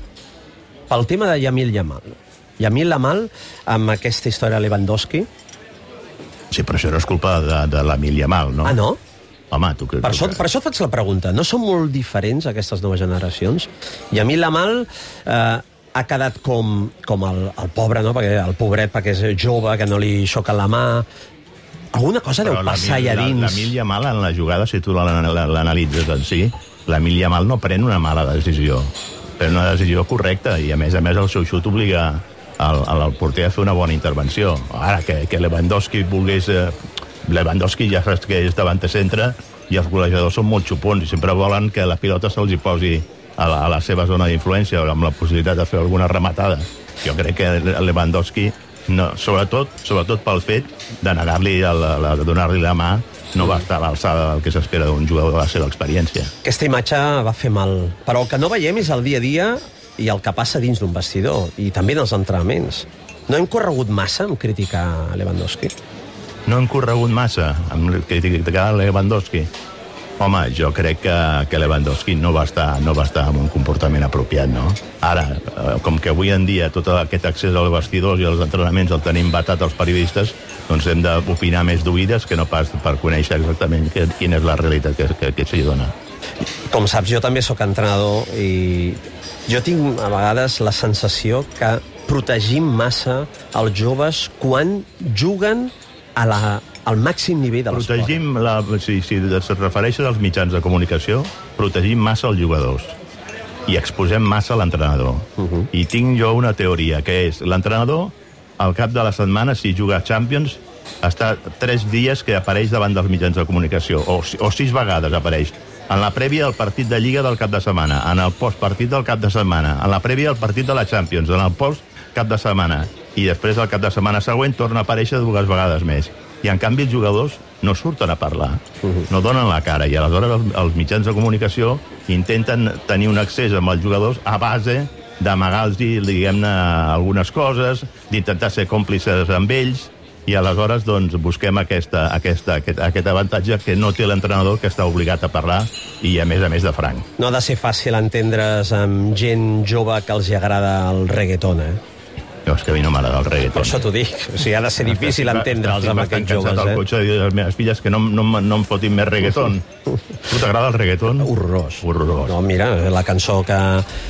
Pel tema de Yamil Yamal. Yamil Yamal, amb aquesta història de Lewandowski... Sí, però això no és culpa de, de l'Emil Yamal, no? Ah, no? Home, tu creus Per això, que... per això et faig la pregunta. No són molt diferents, aquestes noves generacions? Yamil Yamal eh, ha quedat com, com el, el pobre, no? perquè el pobret, perquè és jove, que no li xoca la mà... Alguna cosa deu passar allà dins. L'Emil Yamal doncs en la jugada, si tu l'ana- l'analitzes en si, l'Emil Yamal no pren una mala decisió. però una decisió correcta i a més a més el seu xut obliga al, al porter a fer una bona intervenció ara que, que Lewandowski volgués eh, Lewandowski ja saps que és davant de centre i els golejadors són molt xupons i sempre volen que la pilota se'ls hi posi a la, a la seva zona d'influència o amb la possibilitat de fer alguna rematada jo crec que Lewandowski no, sobretot, sobretot pel fet de negar-li, el- la- de donar-li la mà no va estar a l'alçada del que s'espera d'un jugador de la seva experiència Aquesta imatge va fer mal, però el que no veiem és el dia a dia i el que passa dins d'un vestidor, i també en els entrenaments. No hem corregut massa en criticar Lewandowski? no hem corregut massa amb el que criticava Lewandowski. Home, jo crec que, que Lewandowski no va, estar, no va estar amb un comportament apropiat, no? Ara, eh, com que avui en dia tot aquest accés als vestidors i als entrenaments el tenim batat els periodistes, doncs hem d'opinar més d'oïdes que no pas per conèixer exactament que, quina és la realitat que, que, que s'hi dona. Com saps, jo també sóc entrenador i jo tinc a vegades la sensació que protegim massa els joves quan juguen a la, al màxim nivell de l'esport. Protegim, la, si, si es refereixes als mitjans de comunicació, protegim massa els jugadors i exposem massa l'entrenador. Uh -huh. I tinc jo una teoria, que és l'entrenador, al cap de la setmana, si juga a Champions, està tres dies que apareix davant dels mitjans de comunicació, o, si- o sis vegades apareix. En la prèvia del partit de Lliga del cap de setmana, en el postpartit del cap de setmana, en la prèvia del partit de la Champions, en el post cap de setmana, i després del cap de setmana següent torna a aparèixer dues vegades més. I en canvi els jugadors no surten a parlar, no donen la cara, i aleshores els, els mitjans de comunicació intenten tenir un accés amb els jugadors a base d'amagar-los, diguem-ne, algunes coses, d'intentar ser còmplices amb ells, i aleshores doncs, busquem aquesta, aquesta, aquest, aquest avantatge que no té l'entrenador, que està obligat a parlar, i a més a més de franc. No ha de ser fàcil entendre's amb gent jove que els hi agrada el reggaeton, eh? Llavors que a mi no m'agrada el reggaeton. Per això t'ho dic. O sigui, ha de ser difícil entendre'ls amb Estic aquests bastant joves, cansat al eh? cotxe i dir a les meves filles que no, no, em- no em fotin més reggaeton. tu t'agrada el reggaeton? Horrorós. Horrorós. No, mira, la cançó que